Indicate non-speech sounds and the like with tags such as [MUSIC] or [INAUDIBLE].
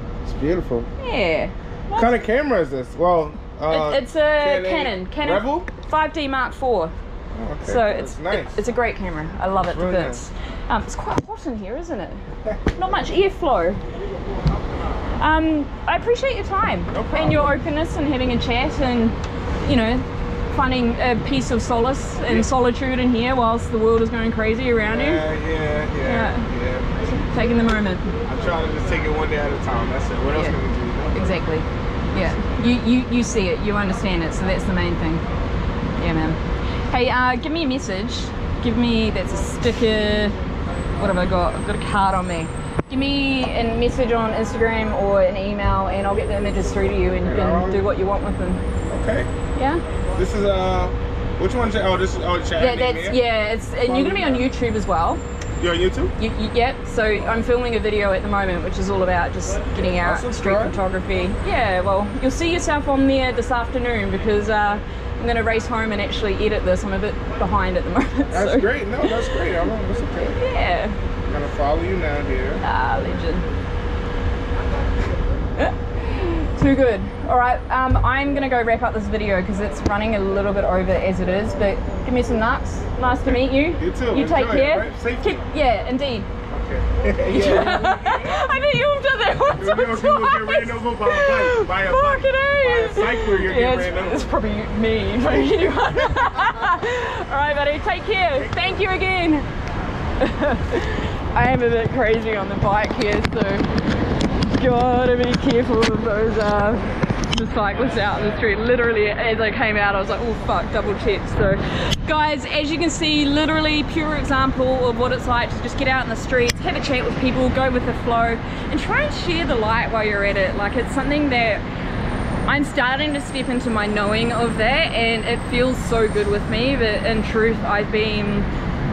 It's beautiful. Yeah. What kind of camera is this? Well, uh, It- it's a Canon Canon. Rebel? 5D Mark IV. Oh, okay. So it's nice. it- it's a great camera. I love it to Really bits. Um, it's quite hot in here, isn't it? Not much airflow. Um, I appreciate your time No and your openness and having a chat and you know finding a piece of solace and Yeah. solitude in here whilst the world is going crazy around yeah, you. yeah, yeah, yeah, yeah. Taking the moment. I'm trying to just take it one day at a time. That's it. What else Yeah. can we do? Exactly. Yeah. You, you you see it. You understand it. So that's the main thing. Yeah, man. Hey, uh, give me a message. Give me that's a sticker. What have I got? I've got a card on me. Give me a message on Instagram or an email, and I'll get the images through to you, and you can do what you want with them. Okay. Yeah. This is uh Which one's oh, this is, oh, chat Yeah, that's yeah. It's and you're gonna be on YouTube as well. You on YouTube? You, you, yep. So I'm filming a video at the moment, which is all about just getting out street photography. Yeah. Well, you'll see yourself on there this afternoon because uh, I'm gonna race home and actually edit this. I'm a bit behind at the [LAUGHS] moment. That's so, great. No, that's great. I'm, that's okay. Yeah. I'm gonna follow you now here. Ah, legend. Too good. All right, um, I'm gonna go wrap up this video because it's running a little bit over as it is. But give me some nuts. Nice to meet you. You too. You take Enjoy it, care. right? Keep, yeah, indeed. Okay. [LAUGHS] [LAUGHS] yeah. I bet you've done that once You know, or get twice. over by a bike, by a bike, by a A's. You're Yeah, getting it's, it's probably me. [LAUGHS] All right, buddy. Take care. Thank you again. I am a bit crazy on the bike here, so gotta be careful of those uh, the cyclists out in the street. Literally, as I came out, I was like, oh fuck, double check. So, guys, as you can see, literally pure example of what it's like to just get out in the streets, have a chat with people, go with the flow, and try and share the light while you're at it. Like it's something that I'm starting to step into my knowing of that and it feels so good with me but in truth I've been